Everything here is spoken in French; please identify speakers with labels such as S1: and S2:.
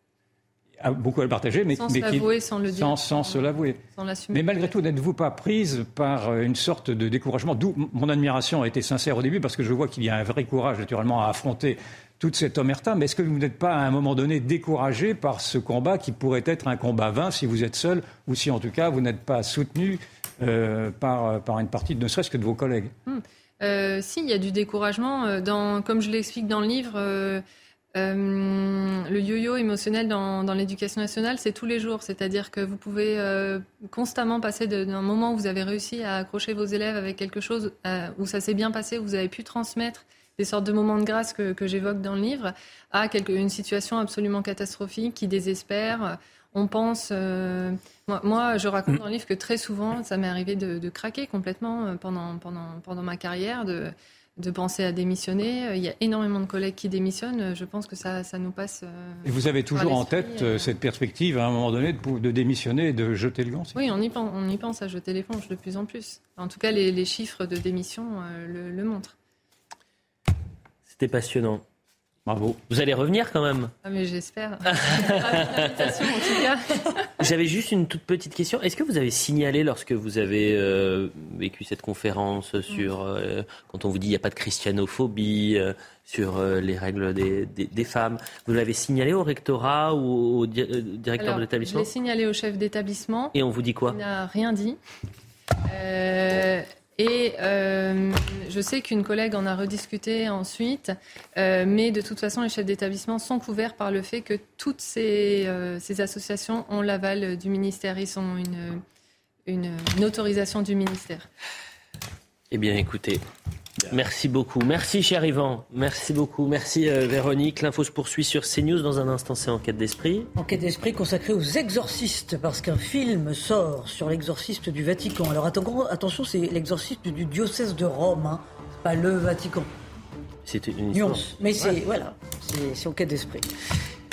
S1: beaucoup à le partager, mais,
S2: sans
S1: mais
S2: qui, sans, le
S1: dire, sans, se l'avouer. Mais malgré tout, n'êtes-vous pas prise par euh, une sorte de découragement D'où mon admiration a été sincère au début, parce que je vois qu'il y a un vrai courage, naturellement, à affronter toute cette omerta. Mais est-ce que vous n'êtes pas, à un moment donné, découragé par ce combat qui pourrait être un combat vain si vous êtes seul, ou si, en tout cas, vous n'êtes pas soutenu euh, par, par une partie, ne serait-ce que de vos collègues?
S2: Hmm. euh, Si, il y a du découragement. Dans, comme je l'explique dans le livre euh, le yo-yo émotionnel dans, l'éducation nationale, c'est tous les jours. C'est-à-dire que vous pouvez euh, constamment passer d'un moment où vous avez réussi à accrocher vos élèves avec quelque chose euh, où ça s'est bien passé, où vous avez pu transmettre des sortes de moments de grâce que, j'évoque dans le livre, à quelque, une situation absolument catastrophique qui désespère. On pense. Moi, je raconte dans le livre que très souvent, ça m'est arrivé de, craquer complètement pendant, pendant, pendant ma carrière. De, de penser à démissionner. Il y a énormément de collègues qui démissionnent. Je pense que ça, ça nous passe. Euh,
S1: et vous avez toujours en tête euh, cette perspective, à un moment donné, de, de démissionner et de jeter le gant
S2: Oui, on y, pense, on y pense à jeter l'éponge de plus en plus. En tout cas, les, chiffres de démission euh, le montrent.
S3: C'était passionnant. Bravo. Vous allez revenir quand même
S2: Ah mais j'espère.
S3: J'avais juste une toute petite question. Est-ce que vous avez signalé lorsque vous avez euh, vécu cette conférence sur euh, quand on vous dit il n'y a pas de christianophobie euh, sur les règles des, femmes, vous l'avez signalé au rectorat ou au directeur de l'établissement
S2: Je l'ai signalé au chef d'établissement.
S3: Et on vous dit quoi
S2: Il n'a rien dit. Et euh, je sais qu'une collègue en a rediscuté ensuite, euh, mais de toute façon, les chefs d'établissement sont couverts par le fait que toutes ces, euh, ces associations ont l'aval du ministère. Ils ont une, une, une autorisation du ministère.
S3: Eh bien, écoutez, Merci beaucoup. Merci, cher Yvan. Merci beaucoup. Merci, euh, Véronique. L'info se poursuit sur CNews. Dans un instant, c'est Enquête d'esprit.
S4: Enquête d'esprit consacrée aux exorcistes, parce qu'un film sort sur l'exorciste du Vatican. Alors attention, c'est l'exorciste du diocèse de Rome, hein. pas le Vatican.
S3: C'est une histoire.
S4: Mais c'est, voilà, c'est Enquête d'esprit.